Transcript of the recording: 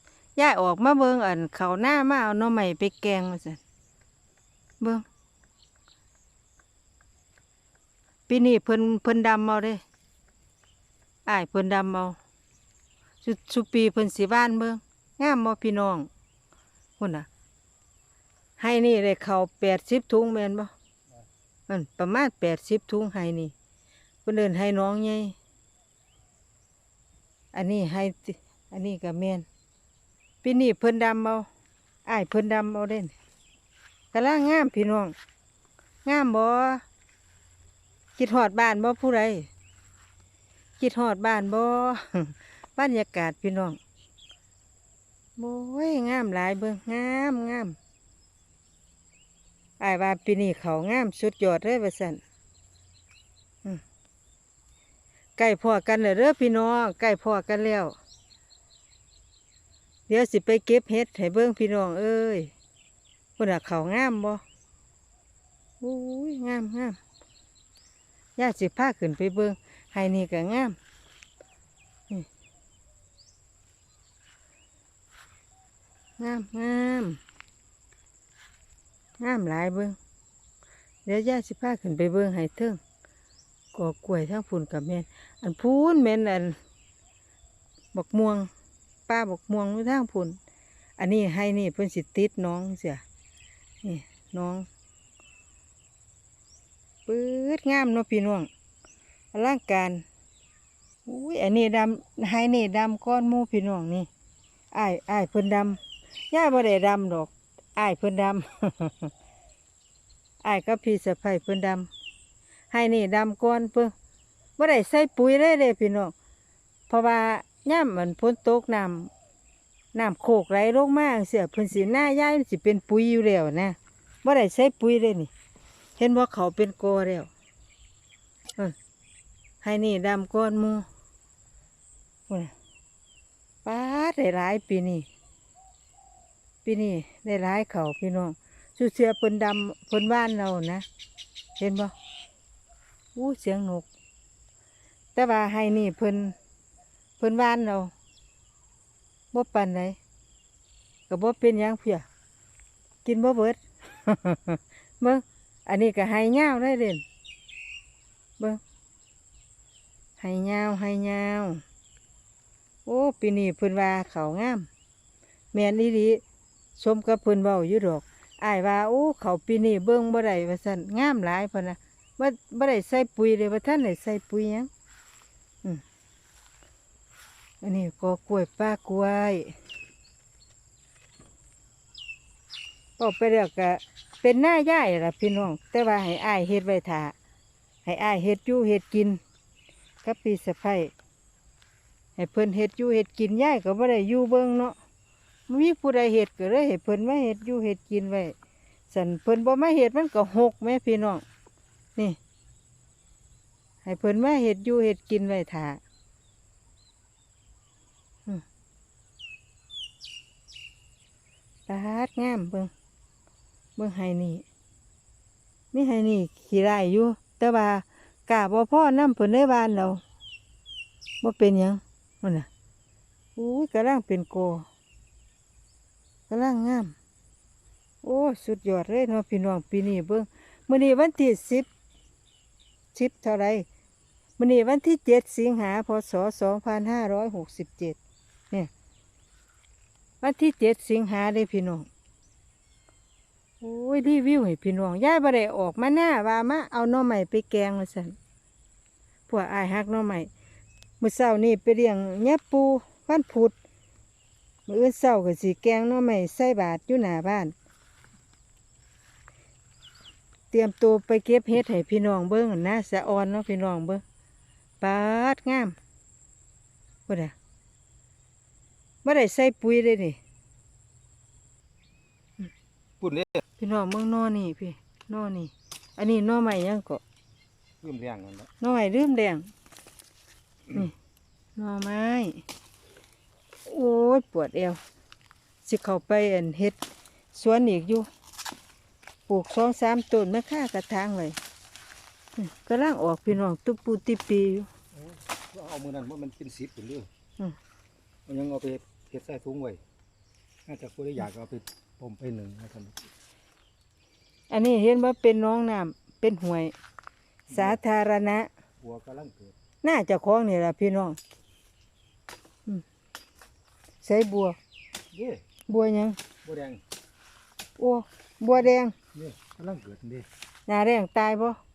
อย่ายออกมาเบิ่งอันเขาวหน้ามาเอาหน่อใหม่ไปแกงมาสั่นเบิ่งปีนี้เพิ่นเพิ่นดำเอาเด้อ้ายเพิ่นดำเอาสุสุปีเพิ่นสิบ้านเบิ่งงามบ่พี่น้องพุ่นน่ะ ให้นี่ได้เขาแปดสิบถุงแม่นบ่มันประมาณแปดสิบถุงให้นี่เพิ่นเดินให้น้องใหญ่ อันนี้ให้อันนี้ก็แม่นปีนี้เพิ่นดำเอาอ้ายเพิ่นดำเอาเด่นกำลังงามพี่น้องงามบ่คิดฮอดบ้านบ่ผู้ใดคิดฮอดบ้านบ่บรรยากาศพี่น้องโอ้ยงามหลายเบิ่งงามงามอายว่าปีนี้เขางามสุดยอดเลยว่าสันอืม ใกล้พอกันแล้วเด้อพี่น้องใกล้พอกันแล้ว เดี๋ยวสิไปเก็บเห็ดให้เบิ่งพี่น้องเอ้ยคนน่ะเขางามบ่อุ้ยงามงามย่าสิพาขึ้นไปเบิ่งให้นี่ก็งามงามงามงามหลายเบิ้งเดี๋ยวย่าสิพาขึ้นไปเบิ้งให้เทิง กอกล้วยทั้งพูนกับแม่นอันพูนแม่นอันบักม่วง ป้าบักม่วงอยู่างพูนอันนี้ให้นี่เพิ่นสิติดน้องเสียนี่น้องปื๊ดงามเนาะพี่น้องอลังการอุ้ยอันนี้ดำให้นี่ดำก้อนมูพี่น้องนี่อ้ายอ้ายเพิ่นดำย่าบ่ได้ดำดอกอ้ายเพิ่นดำอ้ายกับพี่สะใภ้เพิ่นดำ ให้นี่ดำก่อนเพิ่นบ่ได้ใส่ปุ๋ยเลยเด้พี่น้องเพราะว่าย่ามมันพ้นตกน้ำน้ำโคกไหลลงมาจั่งเสียพิ่นสิหน้าย้ายมันสิเป็นปุ๋ยอยู่แล้วนะบ่ได้ใส่ปุ๋ยเลยนี่ เห็นว่าเขาเป็นกอแล้วอให้นี่ดำก้อนมูพุ่นน่ะป้าได้หลายปีนี้ปีนี้ได้ร้ายเขาพี่น้องสุเสียเพิ่นดำเพิ่นบ้านเรานะ เห็นบ่ อู้เสียงนก แต่ว่าให้นี่เพิ่นเพิ่นบ้านเราบ่ปันไหนก็บ่เป็นยังเพียกินบ่เบิดเบิ่งอันนี้ก็ให้ยาวได้เด่นเบิ่งให้ยาวให้ยาวโอ้ปีนี้เพิ่นว่าเขางาม แม่นอีหลีสมกับเพิ่นเว้าอยู่ดอกอ้ายว่าโอ้เขาปีนี้เบิ่งบ่ได้ว่าซั่นงามหลายเพิ่นน่ะ บ่บ่ได้ใส่ปุ๋ยเลยว่าท่านได้ใส่ปุ๋ยหยังอืมอันนี้ก็กล้วยป้ากล้วยพอไปแล้วก็เป็นหน้าย่ายล่ะพี่น้อง แต่ว่าให้อ้ายเฮ็ดไว้ท่าให้อ้ายเฮ็ดอยู่เฮ็ดกินกับพี่สะใภ้ให้เพิ่นเฮ็ดอยู่เฮ็ดกินย่ายก็บ่ได้อยู่เบิ่งเนาะมีผู้ใดเห็ดก็เลยให้เพิ่นมาเห็ดอยู่เห็ดกินไว้สันเพิ่นบ่มาเห็ดมันก็หกแม่พี่น้อง นี่ ให้เพิ่นมาเห็ดอยู่เห็ดกินไว้ท่าอืมตาดงามเบิ่งเบิ่งให้นี่มีให้นี่ขี้ไร่อยู่ แต่ว่ากาบ่พ่อน้ำเพิ่นในบ้านเราบ่เป็นยังมันน่ะอุ้ยกำลังเป็นโกกำลังงาม โอ้ สุดยอดเลยเนาะพี่น้องปีนี้เบิ้งมื้อนี้วันที่สิบ สิบเท่าไรมื้อนี้วันที่เจ็ดสิงหาพศสองพันห้าร้อยหกสิบเจ็ดเนี่ย วันที่เจ็ดสิงหาเด้พี่น้องโอ้ยรีวิวให้พี่น้องย้ายบ่ได้ออกมาหน้าว่ามาเอาน่อใหม่ไปแกงมาสั่นพวกอายฮักน่อใหม่มื้อเช้านี่ไปเลี้ยงแย่ปูวันพุธมื้ออื่นเช้าก็สิแกงน่อไม้ใส่บาตรอยู่หน้าบ้าน ตรียมตัวไปเก็บเห็ดให้พี่น้องเบิ่งหั่นนะสะออนเนาะพี่น้องเบิ่งปาดงามบ่ได้บ่ได้ใส่ปุ๋ยเลยนี่ปุ่นเด้พี่น้องเบิ่งหนอนี่พี่หนอนี่ อันนี้หนอใหม่ยังก็ลืมเลี้ยงนั่นแหละหนอใหม่ลืมแดงนี่หนอไม้ โอ้ยปวดเอวสิเข้าไปอันเฮ็ดสวนอีกอยู่ ปลูกสองสามต้นมะค่ากระถางไว้อื้อกำลังออกพี่น้องตุบปูติปีอยู่เอามือนั้นว่ามันเป็นสิบพุ่นเด้ออืมมันยังเอาไปเฮ็ดใส่ถุงไว้น่าจะผู้ใดอยากก็เอาไปต้มไปหนึ่งนะครับอันนี้เห็นว่าเป็นหน้องน้ำเป็นห้วย สาธารณะบัวกำลังเกิดน่าจะคล้องนี่ล่ะพี่น้องอืมใส่บัวเด้บัวหยัง บัวแดง โอ้ บัวแดง นี่กำลังเกิดเด้หน้าแรงตายบ่